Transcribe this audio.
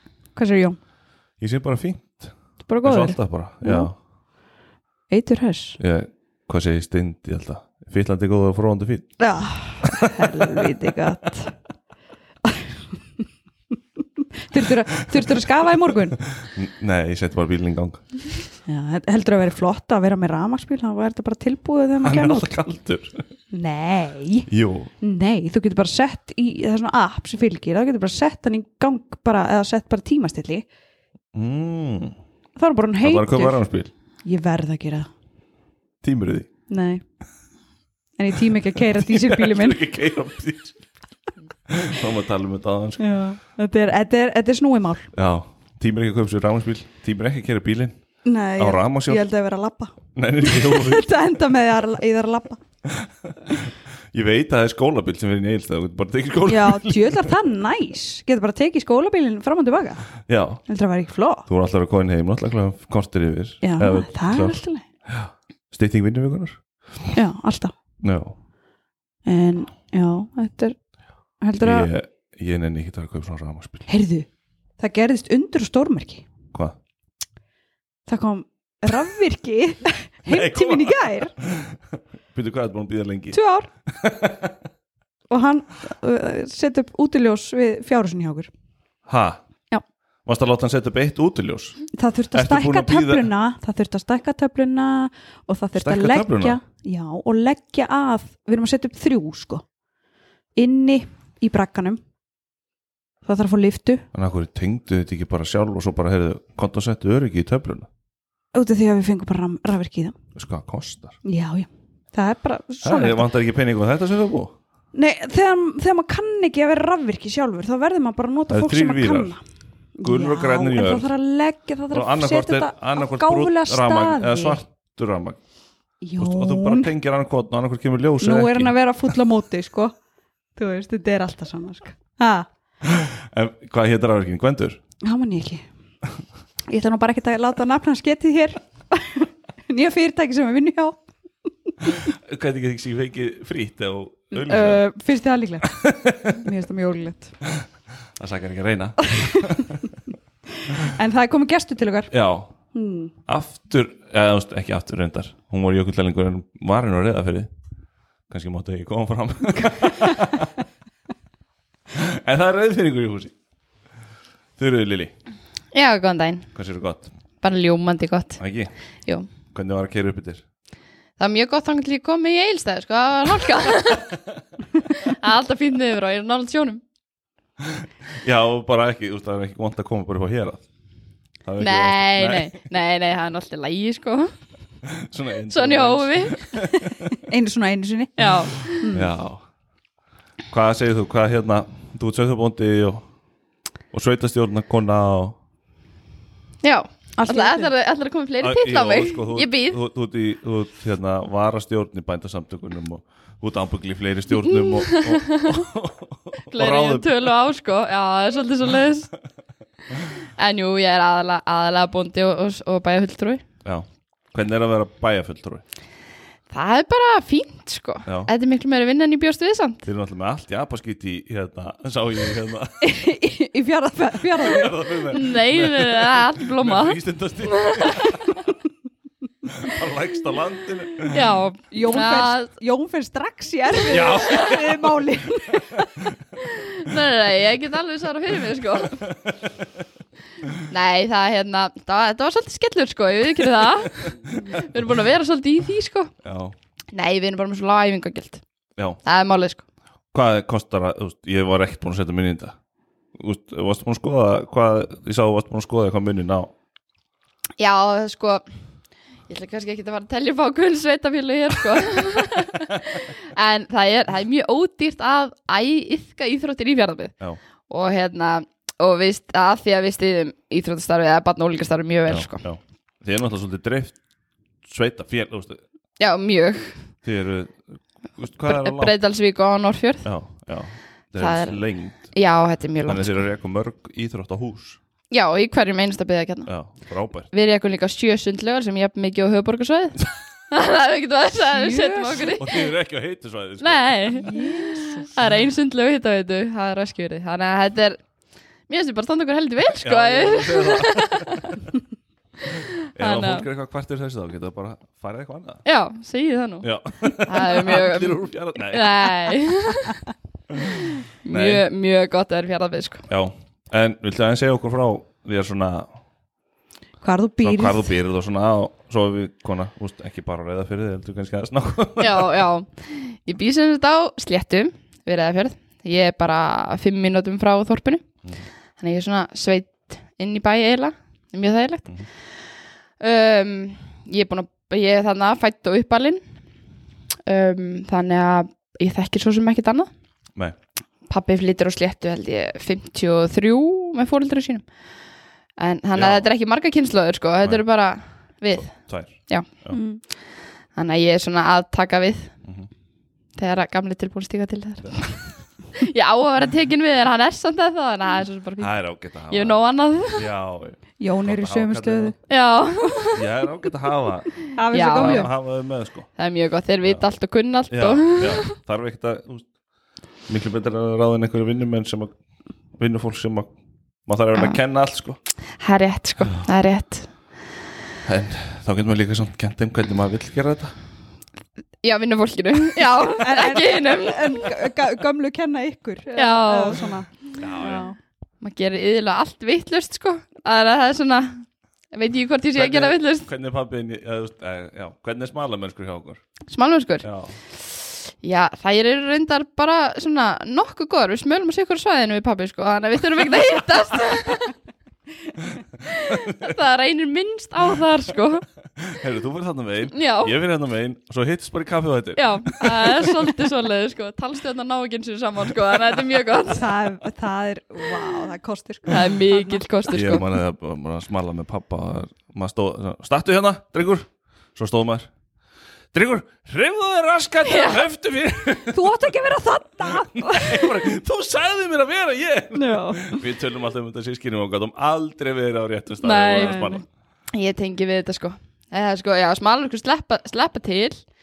hvað sér Jón? Ég sé bara fínt, Bara eins og góður? alltaf bara Já. Já, Eitur höss? ég, hvað sé ég stindi alltaf Fýtlandi góður og fróðandi fín Já, helviti gott Þurftur að, þurftur að skafa í morgun? N- Nei, ég seti bara bílinn í gang Já, heldur að vera flott að vera með rafmaksbíl, þá er þetta bara tilbúið þegar maður Hann er kemur út. alltaf kaldur Nei, Jú, nei, þú getur bara sett í, það er svona app sem fylgir, þá getur bara sett hann í gang bara, eða sett bara tímastilli, mm. þá er bara hann það var að köpa heitur. rannspíl Ég verð að gera það, Tímur í því nei. En ég tíma ekki að keira dísilbíli minn. Ég er ekki að keyra bíl. Þá maður tala um þetta aðeins sko. Já, þetta er, þetta er, þetta er snúið mál. Já, tímur ekki að köpa sér rannspíl Tímur ekki að kera bílinn Nei, Á ég, rafmagnsjól? ég held að vera að lappa. Nei, nei, jú, Þetta enda með því að ég þarf að lappa. Ég veit að það er skólabíl sem verið í neilstæð Þú getur bara tekið skólabíl Já, tjöðlar það næs. Getur bara tekið skólabílinn fram og tilbaka. Já, Heldur að vera ekki flott. þú er alltaf að kóin heim Alltaf klukkan kortir yfir Já, Eða það er klukkan- alltaf leið. Stytting vinnuvíkunar Já, alltaf. Já, En já, þetta er heldur að, ég, ég nenni ekki að kaupa svona rafmagnsbíl heyrðu, það gerðist undur og stórmerki. Hvað? Það kom rafvirki heim Nei, til mín í koma. gær, Býtu hvað er búin að býða lengi? tvö ár og hann uh, seti upp útiljós við fjárusin hjá okkur. Ha? Já. Varst að láta hann setja upp eitt útiljós? Það þurfti að Ertu búin stækka að bíða- töfluna, það þurfti að stækka töfluna og það þurfti að Stækka leggja, töfluna? já, og leggja að, við erum að setja upp þrjú sko, inni í brakkanum, það þarf að fá liftu Þannig að hverju tengdu þetta ekki bara sjálf og svo bara heyrðu Kont að setja öryggi í töfluna út af því að við fengum bara ram- rafvirki í það. Þú veist hvað það kostar Já, já. Það er bara Það svona. vantar ekki penningu þetta sem það bú Nei, þegar, þegar maður kann ekki að vera rafvirki sjálfur, þá verður maður bara að nota Það eru fólk sem þrír maður vírar. kann. Gulur og grænir í Já, en jörð. það þarf að leggja, það Og þarf að annarkvort setja er þetta á annarkvort gáfulega brútt ramagn eða staði. svartur ramagn og þú bara Jón, tengir annarkvort og annarkvort kemur ljós nú eða er ekki. hann að vera fulla móti, sko. Þú veist, þetta er alltaf saman, sko. Ha, En hvað hétt rafverkin? Gwendur? það man ég ekki. Ég ætla nú bara ekkert að láta nafna hans getið hér. Nýja fyrirtæki sem við vinnum hjá. Hvað er ekki ekki fengið frýtt og Uh, finnst þið það líklegt? Mér finnst það mjög ólíklegt. Það sakar ekki að reyna En það er komið gestu til okkar. Já, Hmm. aftur, eða þú veist, ekki aftur reyndar Hún var jökullælingur en var henn að reyða fyrir Kannski máttu ekki koma fram En það er reyðfyrringur í húsi Þurruðu Lili, Já, góðan daginn. hvað séu gott? Bara ljómandi gott. Ekki? Jú. Hvernig var að keira upp yfir? Það var mjög gott þannig til ég kom með í eilstæðu, sko. Það var hálka. Alltaf fínt niður og ég er náttúrulega sjónum. Já, bara ekki, þú veist, það er ekki vant að koma bara upp á hér Nei, nei, nei, nei, það er náttúrulega lægi, sko. Svona, eins og Svona í eins. hófi. Einu svona, einu sinni. Já. Já Hvað segir þú, hvað hérna Þú ert sveitarbóndi og, og sveitastjórna kona og Já. Allt í Alltaf öllu. ætlar ætlar að koma fleiri pitt á Jú, mig. sko, þú, Ég býð. Þú, þú, þú, þú ert, hérna varastjórn í bændasamtökunum og þú ert ábyggli í fleiri stjórnum og, og, Fleiri ráðum. en tölu á, sko. Já, það er svolítið svo leiðis. En jú, ég er aðalega, aðalega bóndi og, og, og bæja Já, hvernig er að vera bæjarfulltrúi? Það er bara fínt, sko. Já. Þetta er miklu meira vinna en ég bjóst við samt. Þeir eru náttúrulega með allt japaskýtt í hérna, sá ég hérna Í, í fjaraðfjörðu. er það fyrir mig? Nei, nei, nei, það er allt blómað. Með frístundastíð Bara lægst á landinu Já, Jón það- fer, Jón fer strax í erfið Já. við máli Nei, nei, nei, ég get alveg svara fyrir mig, sko Nei, það hérna það, Það var svolítið skellur, sko, ég veit ekki það Við erum búin að vera svolítið í því, sko Já, Nei, við erum bara með svo læfingagild já Það er málið, sko Hvað kostar að, þú veist, ég var ekkert búin að setja minni í þetta Þú veist, varstu búin að skoða hvað, ég sá, þú varstu búin að skoða hvað minni ná Já, sko Ég ætla kannski ekki að fara að telja upp á gull sveitafílu hér, sko En það er, það er mjög ódýrt að æ, yfka íþróttir í fjárðabið Já, Og hérna, og viðst, að því að við stiðum íþróttastarfið eða barn og úlíkastarfið mjög vel, já, sko já. Þið er náttúrulega svolítið dreift sveita fél, þú veist, Já, mjög þið eru þú veist, hvað er að láta? Breiðdalsvík og Norrfjörð Já, já, það, Það er er- lengt Já, þetta er mjög langt Þannig þið eru að reka mörg íþrótt á hús Já, í hverjum einasta byggjarnar Já, frábært Við rekum líka sjö sundlögar sem ég hef mikið á höfuborgarsvæði Það er ekkert að það við Sjö setjum okkur í Og þið eru ekki á sko. heitu svæði Nei, það er ein sundlög hitt á þetta Það er raskjöri Þannig að þetta er mér finnst þið bara standa okkur heldur vel sko Já, ég segi það. Ef að Þannig að- fólk er eitthvað kvartir þessu þá getur það bara farið eitthvað annað já, segi það nú Já, það er mjög allir úr fjara Nei, Nei Mjög, mjög gott að vera fjarað við sko. já, en viltu aðeins segja okkur frá því að svona Hvar þú frá býrð hvar þú býrð og svona og svo er við kona, úst, ekki bara reyða fyrir þið heldur kannski aðeins nákvæm Já, já Ég býð sem þetta á sléttum við Reyðafjörð Ég er bara fimm mínútum frá þorpinu Mhm. Þannig ég er svona sveitt inn í bæ eiginlega Það er Mjög þægilegt Mhm. um, Ég er búin að Ég er þannig að fætt og uppalinn um, Þannig að ég þekkir svo sem ekkert annað Nei, Pappi flyttir á sléttu held ég 53 með fóreldra sínum En þannig að Já. þetta er ekki marga kynslaður sko, þetta Nei. eru bara við tvær Mm. Þannig að ég er svona að taka við Mhm. þegar að gamli tilbúin stíga til þeirra Ég á að vera tekin við en hann er samt að það, þannig að það er svo sem bara fínt Það er ágætt að hafa Ég er nóg annað Já, Jón er í Hafa sömu kallið stöðu Já, Já, það er ágætt að hafa Hafið Já. svo hafa, gamlu hafa þau með sko það er mjög gott, þeir vita allt og kunna allt Já, og já, þarf ekkert að þú veist, miklu betra að ráða en einhverju vinnumenn sem að vinnufólk sem að maður þarf að vera að kenna allt sko það er rétt sko, það er rétt en þá getur maður líka samt kent um hvernig maður vill gera þetta Já, vinnu fólkinu, já, ekki hinnum En ga- gamlu kenna ykkur Já. Eða svona. já, Maður gerir yðurlega allt vittlust sko, það er, það er svona veit ég hvort ég sé að gera vittlust hvernig er pappiðin, já, þú veist, eh, já, hvernig er smalamennskur hjá okkur Smalmörskur, já, já, þær eru reyndar bara svona nokkuð góður, við smölum að sé ykkur svæðinu við pappi sko, þannig að við þurfum ekki að hittast Það reynir minnst á þar sko heyrðu, þú fyrir þarna megin Já, ég fyrir þarna megin, svo hittist bara í kaffi og þetta já, það er svolítið svoleiði sko, talstjórna ná ekki eins og saman sko, þannig að þetta er mjög gott það, er- það er, wow, það kostir sko. Það er mikill kostur ég sko manið að maður að smala með pappa maður stóð, startu hérna, drengur svo stóð maður drengur, hreyfðu þau raskat og höftu mér Þú átt ekki að vera þarna Ég bara, þú sagði mér að vera ég Já. við tölum alltaf um þetta sískinum og gætum aldrei verið á réttum stað Nei. nei, Ég tengi við þetta sko Það er sko, já, smalmörskur sleppa, sleppa til